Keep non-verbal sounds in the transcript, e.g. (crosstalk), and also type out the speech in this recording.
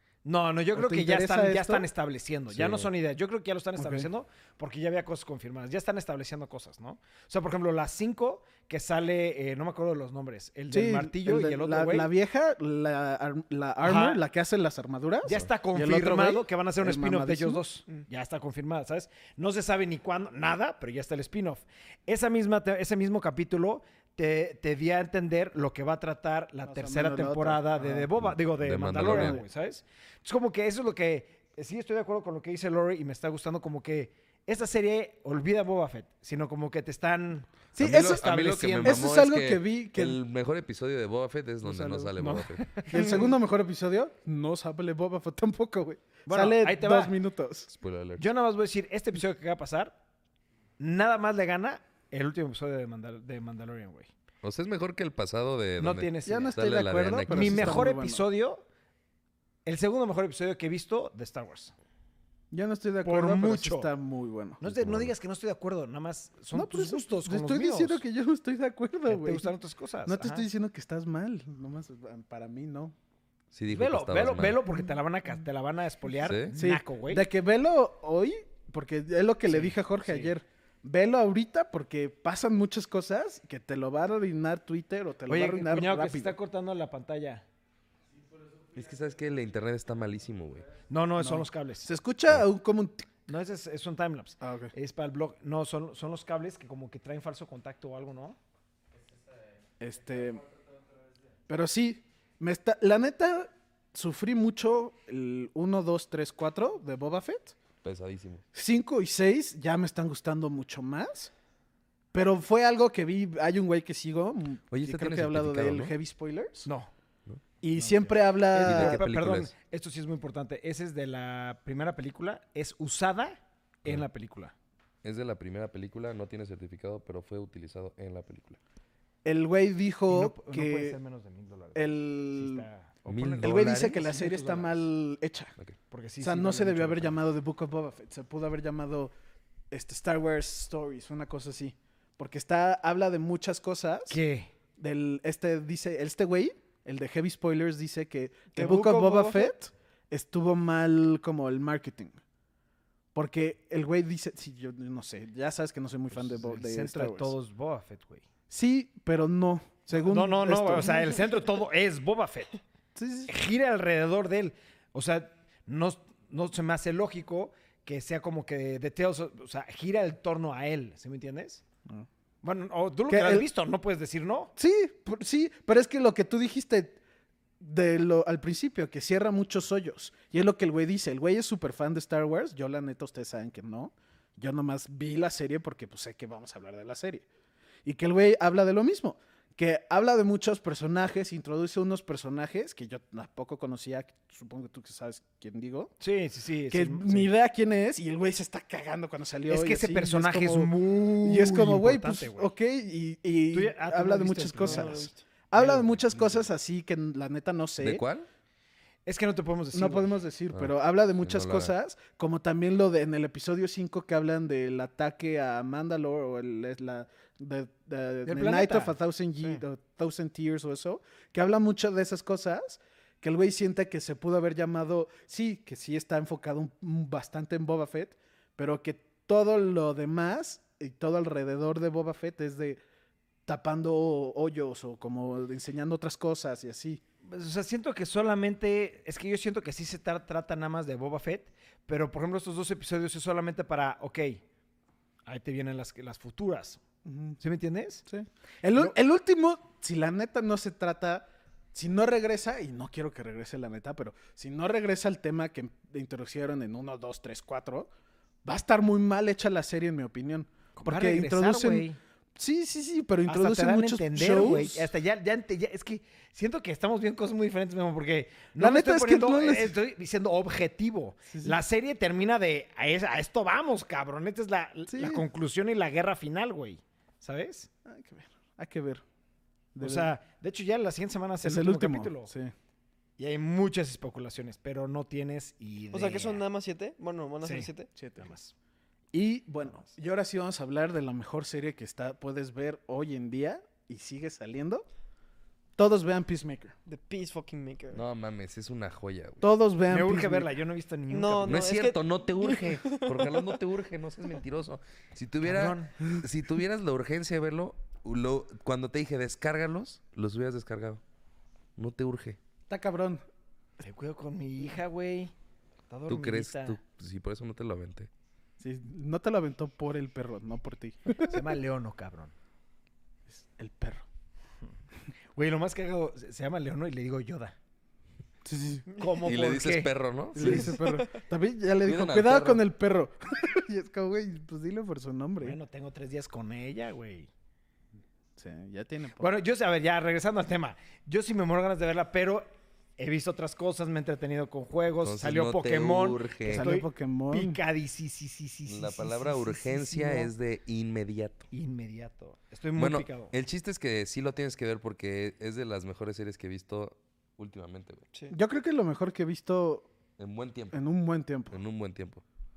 No, no, yo ¿O creo te que ya interesa están, ya esto? están estableciendo, ya Sí. no son ideas, yo creo que ya lo están Ok. estableciendo porque ya había cosas confirmadas, ya están estableciendo cosas, ¿no? O sea, por ejemplo, las cinco que sale, eh, no me acuerdo de los nombres, el del martillo el de- y el otro la, güey, la vieja, la, ar- la armor, Ajá. la que hace las armaduras. ya está y el otro güey, confirmado que van a hacer un el spin-off de ellos mamadísimo. Mm. dos, ya está confirmada, ¿sabes? No se sabe ni cuándo, nada, pero ya está el spin-off. Esa misma, te- ese mismo capítulo te, te di a entender lo que va a tratar la Más o tercera menos la temporada otra. de, Ajá. The Boba, digo, de, De Mandalorian, Mandalorian. güey, ¿sabes? Es como que eso es lo que. Sí, estoy de acuerdo con lo que dice Lori y me está gustando como que esta serie olvida Boba Fett, sino como que te están... Sí, A mí lo- a eso, mí lo que me estableciendo. mamó Eso es algo que vi que- El mejor episodio de Boba Fett es donde no sale- sale no. Boba (laughs) Fett. el segundo mejor episodio no sale Boba Fett tampoco, güey. Bueno, sale ahí te dos va. minutos. Spoiler alert. Yo nada más voy a decir, este episodio que acaba de pasar, nada más le gana el último episodio de, Mandal- de Mandalorian, güey. O sea, es mejor que el pasado de. No donde tienes Ya no idea. estoy sale de la acuerdo, Ariana pero Mi sí está mejor muy bueno. episodio, el segundo mejor episodio que he visto de Star Wars. Yo no estoy de Por acuerdo, pero sí mucho. está muy bueno. No, es de- no digas que no estoy de acuerdo, nada más son No, tus pues, gustos. te con los estoy míos. diciendo que yo no estoy de Que acuerdo, te güey. gustan otras cosas. No te ajá. estoy diciendo que estás mal, nomás eh, para mí no. Sí, dijo que Velo, estabas velo, mal. velo porque te la van a, ca- te la van a espolear. ¿Sí? Mm. Sí, Naco, güey. de que velo hoy, porque es lo que le dije a Jorge sí. ayer. Velo ahorita porque pasan muchas cosas que te lo va a arruinar Twitter o te lo va a Oye, arruinar cuñado, que se rápido. está cortando la pantalla. Es que sabes que el internet está malísimo, güey. No, no, son los cables. Se escucha un- como un... tic. No, ese es, es un timelapse. Ah, ok. Es para el blog. No, son, son los cables que como que traen falso contacto o algo, ¿no? Este. Pero sí, me está. La neta, sufrí mucho el 1, 2, 3, 4 de Boba Fett. Pesadísimo. 5 y 6 ya me están gustando mucho más. Pero fue algo que vi. Hay un güey que sigo. mm, Oye, y este creo tiene que he hablado de él, certificado, ¿no? Heavy Spoilers. No. Y siempre habla. ¿Y de qué película Ah. perdón, es? esto sí es muy importante. Ese es de la primera película. Es usada en Ajá. la película. Es de la primera película, no tiene certificado, pero fue utilizado en la película. El güey Y dijo no, no puede que. ser menos de mil dólares. el, Sí está- o Mil ponle- el güey dice ¿Dólares? que la serie 500 está dólares. mal hecha. Ok. Porque sí, o sea, sí no vale se debió mucho haber la pena. llamado The Book of Boba Fett. Se pudo haber llamado este, Star Wars Stories, una cosa así. Porque está, habla de muchas cosas. ¿Qué? Del, este dice, este güey, el de Heavy Spoilers, dice que The ¿Que Book of Boba, Fett estuvo mal como el marketing. Porque el güey dice, sí, yo no sé, ya sabes que no soy muy fan de, Pues, Bo- el de centro Star de Wars. todos Boba Fett, güey. Sí, pero no. Según No, no, no. esto. O sea, el centro de todo es Boba Fett. Sí, sí, sí. gira alrededor de él. O sea, no, no se me hace lógico que sea como que de Tales, o o sea, gira el torno a él, ¿sí me entiendes? Ah. Bueno, o tú lo Que que has el- visto, no puedes decir no. Sí, por- sí, pero es que lo que tú dijiste de lo, al principio, que cierra muchos hoyos. Y es lo que el güey dice. El güey es súper fan de Star Wars. Yo, la neta, ustedes saben que no. Yo nomás vi la serie porque pues, sé que vamos a hablar de la serie. Y que el güey habla de lo mismo. Que habla de muchos personajes, introduce unos personajes que yo tampoco conocía. que Supongo que tú que sabes quién digo. Sí, sí, sí. Que ni idea quién es. Y el güey se está cagando cuando salió. Es y que ese así, y personaje es, como- muy Y es como, güey, pues, importante, güey. ok. Y, y Tú ya- ah, tú no habla de viste el muchas primero, cosas. no lo viste. Habla de Claro, muchas sí. cosas así que n- la neta no sé. ¿De cuál? Es que no te podemos decir. no güey. podemos decir, Ah, pero habla de no muchas lo haga. cosas, como también lo de en el episodio 5 que hablan del ataque a Mandalore o el, es la de, Del de- The Night planeta. of a Thousand, Ye- Sí. o Thousand Years o eso, que habla mucho de esas cosas, que el güey siente que se pudo haber llamado, sí, que sí está enfocado un- un- bastante en Boba Fett, pero que todo lo demás y todo alrededor de Boba Fett es de tapando hoyos o como enseñando otras cosas y así. O sea, siento que solamente. Es que yo siento que sí se tra- trata nada más de Boba Fett. Pero, por ejemplo, estos dos episodios es solamente para. Ok, ahí te vienen las, las futuras. ¿Sí me entiendes? El, Yo- el último, si la neta no se trata, si no regresa, y no quiero que regrese la neta, pero si no regresa el tema que introdujeron en 1, 2, 3, 4, va a estar muy mal hecha la serie, en mi opinión. Va a Porque regresar, introducen. güey. Sí, sí, sí, pero Hasta te introducen dan a muchos entender, shows. güey. Hasta ya, ya, ente- ya- es que siento que estamos viendo cosas muy diferentes, Memo, porque no La me neta estoy es que poniendo- no les- eh, estoy diciendo objetivo. Sí, sí. La serie termina de a, es- a esto vamos, cabrón. Esta es la, Sí. la conclusión y la guerra final, güey. ¿Sabes? Hay que ver, hay que ver. De o ver- sea, de hecho ya la siguiente semana es el, último, capítulo. sí. Y hay muchas especulaciones, pero no tienes idea. O sea, que son nada más siete. Bueno, van a ser Sí. siete. Siete. Nada más. Y bueno, y ahora sí vamos a hablar de la mejor serie que está, puedes ver hoy en día y sigue saliendo. Todos vean Peacemaker. The Peace Fucking Maker. No mames, es una joya, güey. Todos vean Me urge Peacemaker. verla, yo no he visto ningún No, No, es es cierto, que- no te (laughs) urge. Porque no te urge, no seas mentiroso. Si tuviera, si tuvieras la urgencia de verlo, lo- cuando te dije descárgalos, los hubieras descargado. No te urge. Está cabrón. Te cuido con mi hija, güey. Está ¿Tú crees? dormidita. Tú, sí, por eso no te lo aventé. Sí, no te lo aventó por el perro, no por ti. Se llama Leono, cabrón. Es el perro. Güey, lo más cagado, se se llama Leono y le digo Yoda. Sí, sí. ¿Cómo? Y le por dices qué? perro, ¿no? Le dice perro. También ya le dijo, Cuiden al cuidado perro". con el perro. (laughs) y es como, güey, pues dile por su nombre. Bueno, tengo tres días con ella, güey. Sí, ya tiene. po- Bueno, yo sé, a ver, ya regresando al tema. Yo sí me muero ganas de verla, pero he visto otras cosas, me he entretenido con juegos, Entonces, salió no te Pokémon. urge. que Salió estoy Pokémon. Picadísimo. Sí, sí, sí, La sí, palabra sí, sí, sí, urgencia sí, no. es de inmediato. Inmediato. Estoy muy bueno, picado. el chiste es que sí lo tienes que ver porque es de las mejores series que he visto últimamente, güey. Sí. Yo creo que es lo mejor que he visto En buen tiempo. en un buen tiempo. En un buen tiempo.